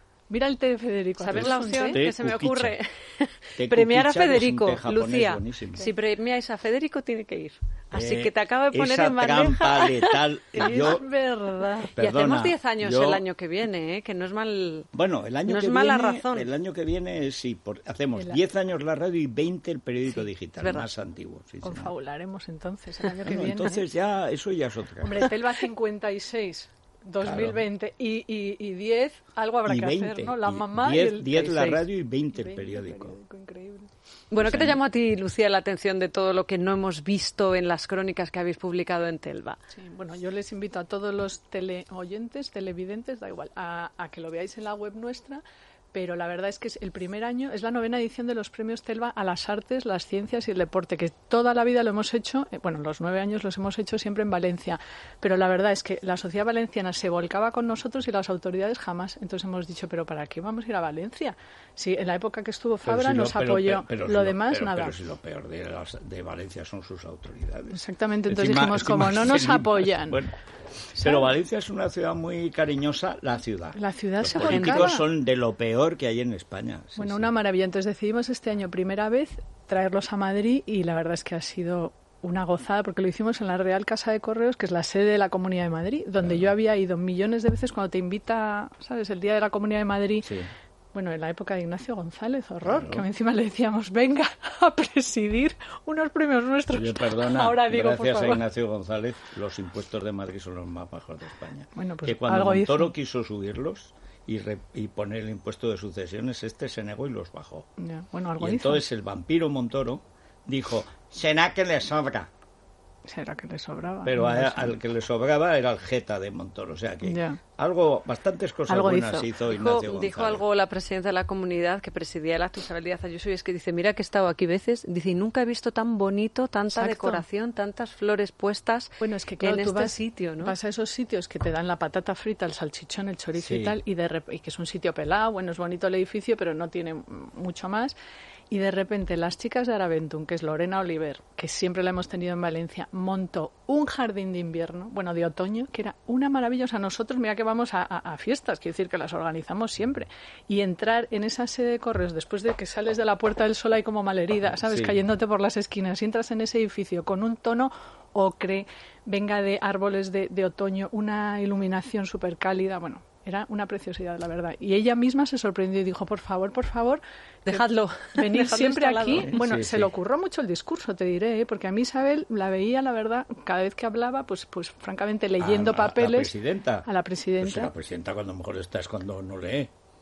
Mira el té de Federico. Saber Es la hacemos un opción té. té que se me cuquicha. ocurre. Té Premiar a cuquicha, que es un Federico, té japonés Lucía. buenísimo. Si premiáis a Federico, tiene que ir. Así Eh, que te acabo de poner esa en bandeja. trampa letal. Yo, Es verdad. Y hacemos perdona, 10 años yo- el año que viene, ¿eh? que no es mal. Bueno, el año No que es mala viene, razón. el año que viene sí, por- hacemos El a- 10 años la radio y 20 el periódico digital verdad. más antiguo. sí, señor. Confabularemos entonces el año que Bueno, viene. entonces ¿eh? ya eso ya es otra. Hombre, Telva 56, 2020 y, y, y 10, algo habrá y que 20, hacer, ¿no? La y mamá 10, y el 10 la 16. radio y 20 el 20 periódico. Increíble. Bueno, ¿qué te llamó a ti, Lucía, la atención de todo lo que no hemos visto en las crónicas que habéis publicado en Telva? Sí, bueno, yo les invito a todos los teleoyentes, televidentes, da igual, a, a que lo veáis en la web nuestra. Pero la verdad es que es el primer año, es la novena edición de los premios Telva a las artes, las ciencias y el deporte, que toda la vida lo hemos hecho, eh, bueno, los nueve años los hemos hecho siempre en Valencia. Pero la verdad es que la sociedad valenciana se volcaba con nosotros y las autoridades jamás. Entonces hemos dicho, ¿pero para qué vamos a ir a Valencia? Si en la época que estuvo Pero Fabra si lo- nos pero- apoyó, pero- pero si lo demás pero- nada. Pero si lo peor de, las- de Valencia son sus autoridades. Exactamente, entonces Encima- dijimos, encima como no nos seguimos. apoyan. Bueno, pero Valencia es una ciudad muy cariñosa, la ciudad. La ciudad Los se políticos volcaba. son de lo peor que hay en España. sí, Bueno, sí. una maravilla. Entonces decidimos este año, primera vez, traerlos a Madrid y la verdad es que ha sido una gozada porque lo hicimos en la Real Casa de Correos, que es la sede de la Comunidad de Madrid, donde yo había ido millones de veces cuando te invita, ¿sabes? El Día de la Comunidad de Madrid. Sí. Bueno, en la época de Ignacio González, horror, Claro. que encima le decíamos, venga a presidir unos premios nuestros. Oye, perdona, Ahora digo, por gracias a favor. Ignacio González, los impuestos de Madrid son los más bajos de España. Bueno, pues que cuando algo hizo. Montoro quiso subirlos y, re- y poner el impuesto de sucesiones, este se negó y los bajó. Ya, Bueno, algo y hizo. entonces el vampiro Montoro dijo, será que le sobra. Será que le sobraba. Pero Ah, no a- lo sé. al que le sobraba era el jeta de Montoro. O sea que Ya. algo, bastantes cosas Algo buenas hizo. hizo, Ignacio Dijo, González. dijo algo la presidenta de la comunidad que presidía el acto, Isabel Díaz Ayuso, y es que dice, mira que he estado aquí veces, dice, y nunca he visto tan bonito, tanta Exacto. decoración, tantas flores puestas Bueno, es que claro, en tú este vas, sitio, ¿no? vas a esos sitios que te dan la patata frita, el salchichón, el chorizo Sí. y tal, y, de rep- y que es un sitio pelado, bueno, es bonito el edificio, pero no tiene mm, mucho más. Y de repente las chicas de Araventum, que es Lorena Oliver, que siempre la hemos tenido en Valencia, montó un jardín de invierno, bueno, de otoño, que era una maravilla. O sea, nosotros, mira que vamos a, a- a fiestas, quiero decir que las organizamos siempre. Y entrar en esa sede de correos después de que sales de la Puerta del Sol ahí como malherida, ¿sabes? Sí. Cayendo yéndote por las esquinas y entras en ese edificio con un tono ocre, venga de árboles de, de otoño, una iluminación súper cálida, bueno, era una preciosidad, la verdad. Y ella misma se sorprendió y dijo, por favor, por favor, que Dejadlo, venid dejadlo siempre instalado". aquí. Bueno, Sí, se sí. le ocurrió mucho el discurso, te diré, ¿eh? porque a mí Isabel la veía, la verdad, cada vez que hablaba, pues, pues francamente leyendo Ah, A- a- papeles A la presidenta. a la Pues presidenta. la presidenta cuando mejor está es cuando no lee.